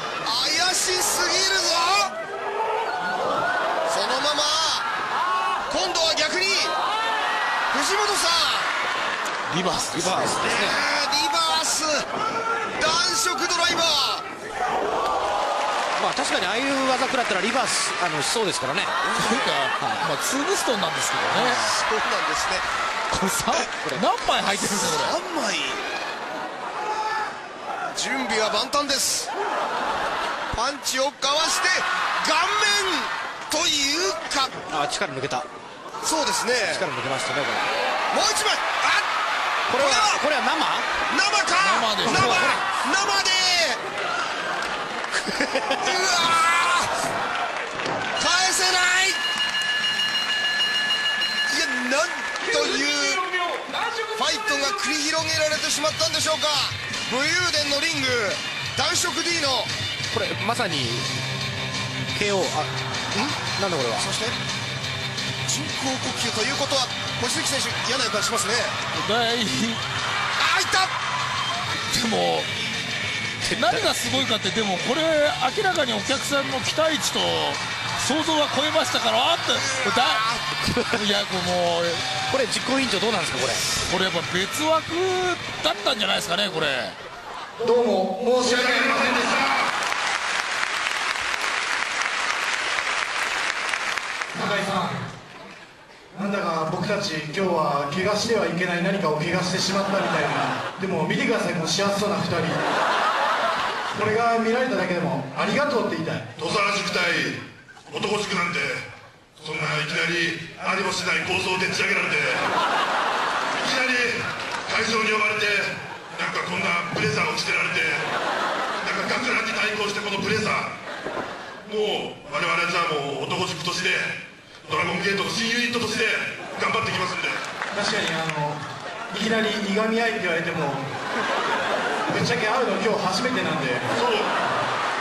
怪しすぎるぞそのまま今度は逆に藤本さんリバースですリバースですね。えーリバース。男色ドライバー。まあ確かにああいう技食らったらリバースあのしそうですからね。というか、まあ、ツーブストンなんですけどね。そうなんですね。これさ何枚入ってるんですかこ3枚準備は万端です。パンチをかわして顔面というか。あ力抜けた。そうですね。力抜けましたねこれ。もう一枚。あこれはこれは生？生か？生生。生で。うわー。返せない。いやなんというファイトが繰り広げられてしまったんでしょうか。武勇伝のリング男色 D の。これまさに KO あん？なんだこれは。そして？人工呼吸ということは望月選手嫌な予感しますね。あーいった！でも何がすごいかってでもこれ明らかにお客さんの期待値と想像は超えましたからあってだいやこれもうこれ実行委員長どうなんですかこれ？これやっぱ別枠だったんじゃないですかねこれ。どうも申し訳ありませんでした中井さだか僕たち今日は怪我してはいけない何かを怪我してしまったみたいな。でも見てくださいこの幸せそうな2人。これが見られただけでもありがとうって言いたい。土佐らしく対男塾なんてそんないきなりありもしない構想をで打ち上げられて。いきなり会場に呼ばれてなんかこんなブレザーを着てられて。なんかガクラに対抗してこのブレザー。もう我々じゃあもう男塾としてドラゴンゲートの新ユニットとして頑張っていきますんで。確かにあのいきなりいがみ合いって言われてもぶっちゃけ会うの今日初めてなんでそう